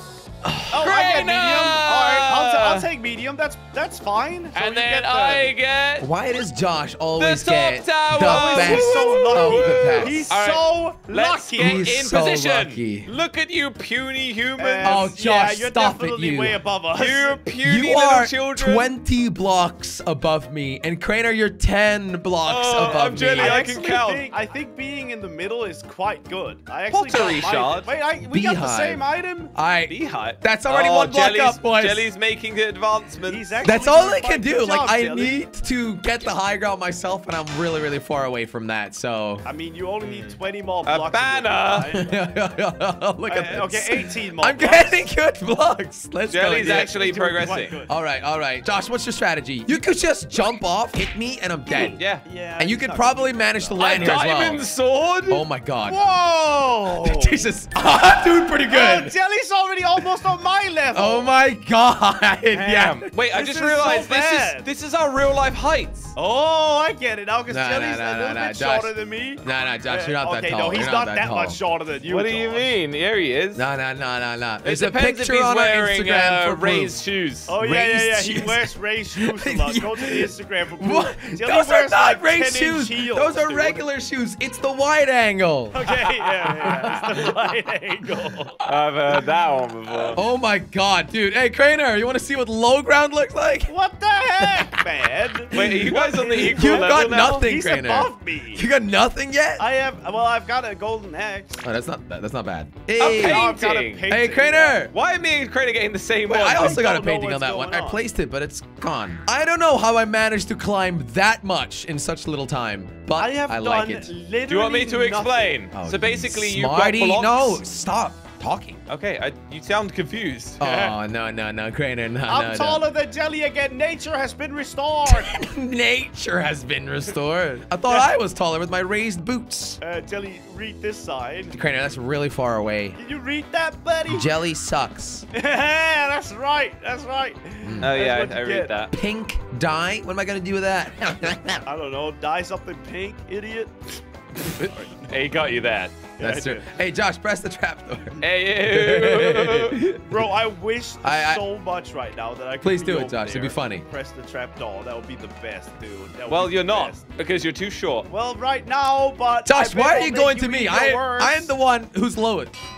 Oh, I get medium. All right, I'll, t- Crainer! I'll take medium. That's that's fine. So and then get the- I get. Why does Josh always top get tower. the best He's so of lucky. the best? He's All right, so Let's lucky. get He's in so position. lucky. Look at you, puny humans. Uh, Oh, yeah, Josh, you're stop it, definitely you. way above us. you puny You are children. 20 blocks above me, and Crainer, you're 10 blocks Oh, above I'm me. jelly. I, I can count. Think, I think being in the middle is quite good. I actually Pottery don't mind shard. Wait, I, we got the same item. I. Beehive. That's already oh, one block Jelly's, up, boys. Jelly's making advancements. He's actually That's all I can do. good Like, I Jelly. need to get the high ground myself, and I'm really, really far away from that. So. I mean, you only need 20 more blocks. A blocks. banner. Look at Uh, this. okay, 18 more I'm blocks. getting good blocks. Let's Jelly's go. dude. actually He's progressing. All right, all right. Josh, what's your strategy? You could just jump off, hit me, and I'm dead. Yeah. Yeah. And you could probably manage to land A here as diamond sword. Oh my god. Whoa! Jesus. I'm doing pretty good. Oh, good. Jelly's already almost on my level. Oh my god. Yeah. Damn. Wait, I This just is so realized this is this is our real life heights. Oh, I get it now because Nah, Jelly's nah, a little nah, bit Josh. shorter than me. Nah, nah, Josh, you're not that tall. okay, no, he's You're not, that, that much shorter than you. what do you Josh. mean? Here he is. Nah, nah, nah, nah, nah. It There's a depends if picture he's on our wearing Instagram uh, for raised shoes. Oh yeah, yeah, yeah. Raised He wears raised shoes a lot. Go to the Instagram for proof. What? Jelly Those are wears not like raised shoes. heels, Those are dude. regular shoes. It's the wide angle. Okay, yeah, yeah. It's the right angle. I've heard that one before. Oh my god, dude. Hey, Crainer, you want to see what low ground looks like? What the heck, man? Wait, are you guys on the equal You've level got now? nothing, He's Crainer. above me. You got nothing yet? I have. Well, I've got a golden axe. Oh, that's not bad. That's not bad. Hey, Now I've a Painting. painting. hey, Crainer. Why are me and Crater getting the same Wait, one? I also got a painting on that one. going I placed it, but it's gone. I don't know how I managed to climb that much in such little time, but I have I done like it. literally Do you want me to nothing. explain? Oh, so basically, you you've got smarty. blocks. No, stop talking. Okay, I, you sound confused. Oh no no no, Crainer, no I'm no taller than Jelly again. Nature has been restored. Nature has been restored. I thought I was taller with my raised boots. uh, Jelly, read this sign. Crainer, that's really far away. Can you read that, buddy? Jelly sucks. yeah, that's right. That's right. Oh yeah, That's what I, I read that. Pink dye? What am I gonna do with that? I don't know. Dye something pink, idiot. Hey, got you that. That's I true. Hey Josh, press the trapdoor. Hey, Bro, I wish I- I- so much right now that I could Please be do it, Josh. It'd be funny. Press the trap door. That would be the best, dude. That would well, be you're not best. because you're too short. Well, right now, but Josh, why are you going to me? I, I am the one who's lowest.